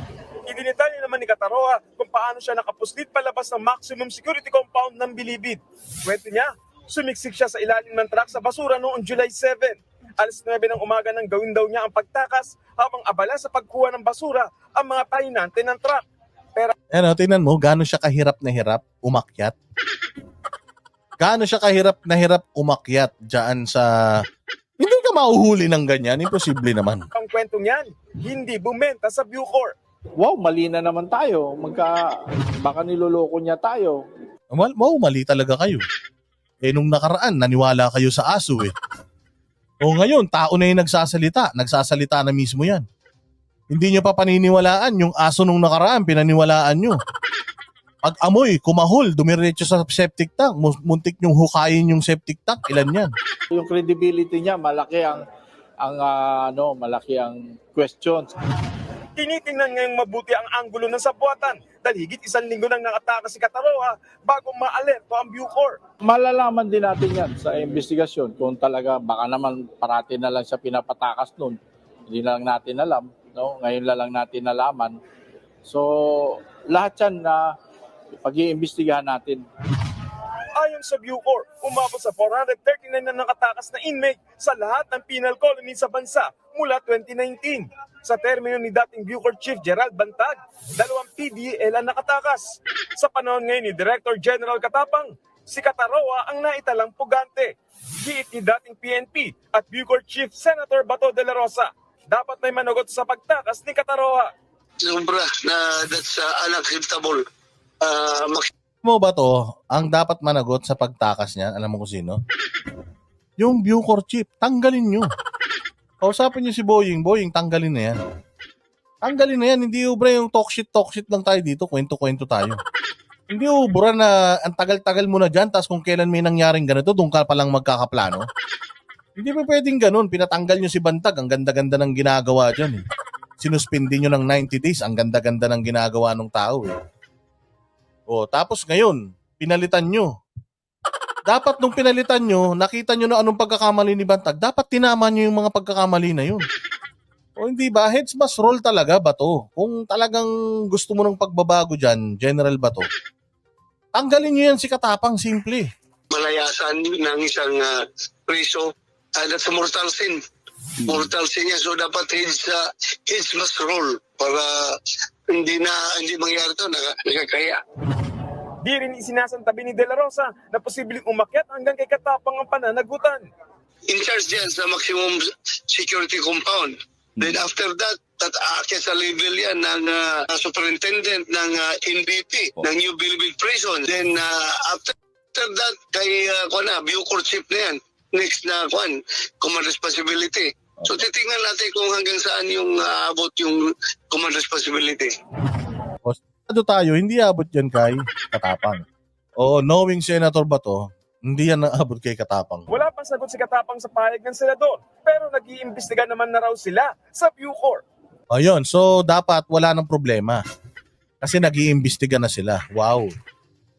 Idinitalya naman ni Kataroa kung paano siya nakapuslit palabas ng maximum security compound ng Bilibid. Kwento niya, sumiksik siya sa ilalim ng truck sa basura noong July 7. Alas 9 ng umaga nang gawin daw niya ang pagtakas habang abala sa pagkuha ng basura ang mga pahinante ng truck. Ano, tingnan mo, gaano siya kahirap na hirap umakyat. Gaano siya kahirap na hirap umakyat dyan sa... Hindi ka mauhuli ng ganyan? Imposible naman. Ang kwento niyan, hindi bumenta sa Bucor. Wow, mali na naman tayo. Magka, baka niloloko niya tayo. Mau, mali talaga kayo. Eh nung nakaraan, naniwala kayo sa aso eh. O ngayon, tao na yung nagsasalita. Nagsasalita na mismo yan. Hindi nyo pa paniniwalaan yung aso nung nakaraan, pinaniwalaan nyo. Pag amoy, kumahol, dumiretso sa septic tank. Mu- Muntik yung hukayin yung septic tank. Ilan yan? Yung credibility niya, malaki ang ang ah, ano, malaki ang questions. Tinitingnan ngayong mabuti ang anggulo ng sabuatan dahil higit isang linggo nang nakataka si Kataroha bago maalerto ang Bucor. Malalaman din natin yan sa investigasyon kung talaga baka naman parati na lang siya pinapatakas nun. Hindi na lang natin alam. No? Ngayon na lang natin nalaman. So, lahat yan na pag-iimbestigahan natin. Ayon sa Bucor, umabot sa 439 na nakatakas na inmate sa lahat ng penal colony sa bansa mula 2019. Sa termino ni dating Bucor Chief Gerald Bantag, dalawang PDL ang nakatakas. Sa panahon ngayon ni Director General Katapang, si Kataroa ang naitalang pugante. Giit ni dating PNP at Bucor Chief Senator Bato de la Rosa, dapat may managot sa pagtakas ni Kataroa. sobra na that's uh, unacceptable. Uh, mak- mo ba to, ang dapat managot sa pagtakas niya, alam mo kung sino? Yung Bucor chip, tanggalin nyo. Kausapin nyo si Boying, Boying, tanggalin na yan. Tanggalin na yan, hindi ubra yung talk shit, talk shit lang tayo dito, kwento-kwento tayo. Hindi ubra na ang tagal-tagal mo na dyan, tapos kung kailan may nangyaring ganito, doon ka palang magkakaplano. Hindi pa pwedeng ganun, pinatanggal nyo si Bantag, ang ganda-ganda ng ginagawa dyan eh. Sinuspindi nyo ng 90 days, ang ganda-ganda ng ginagawa ng tao eh. O, tapos ngayon, pinalitan nyo. Dapat nung pinalitan nyo, nakita nyo na anong pagkakamali ni Bantag, dapat tinama nyo yung mga pagkakamali na yun. O hindi ba? Heads must roll talaga ba to? Kung talagang gusto mo ng pagbabago dyan, General Bato, tanggalin nyo yan si Katapang, simple. malayasan ng isang uh, preso. Uh, that's mortal sin. Mortal sin yan. So dapat heads, uh, heads must roll para hindi na hindi mangyari to nagkakaya. Di rin isinasantabi ni De La Rosa na posibleng umakyat hanggang kay Katapang ang pananagutan. In charge yan sa maximum security compound. Then after that, that aakyat sa level yan ng uh, superintendent ng uh, NBP, ng New Bilibid Prison. Then uh, after that, kay uh, na, Bucor Chief na yan. Next na kuan, command responsibility. So titingnan natin kung hanggang saan yung uh, abot yung command responsibility. Ano tayo, hindi abot yan kay Katapang. O knowing Senator Bato, hindi yan naabot kay Katapang. Wala pang sagot si Katapang sa pahayag ng senador, pero nag-iimbestiga naman na raw sila sa Bucor. Ayun, so dapat wala ng problema. Kasi nag-iimbestiga na sila. Wow.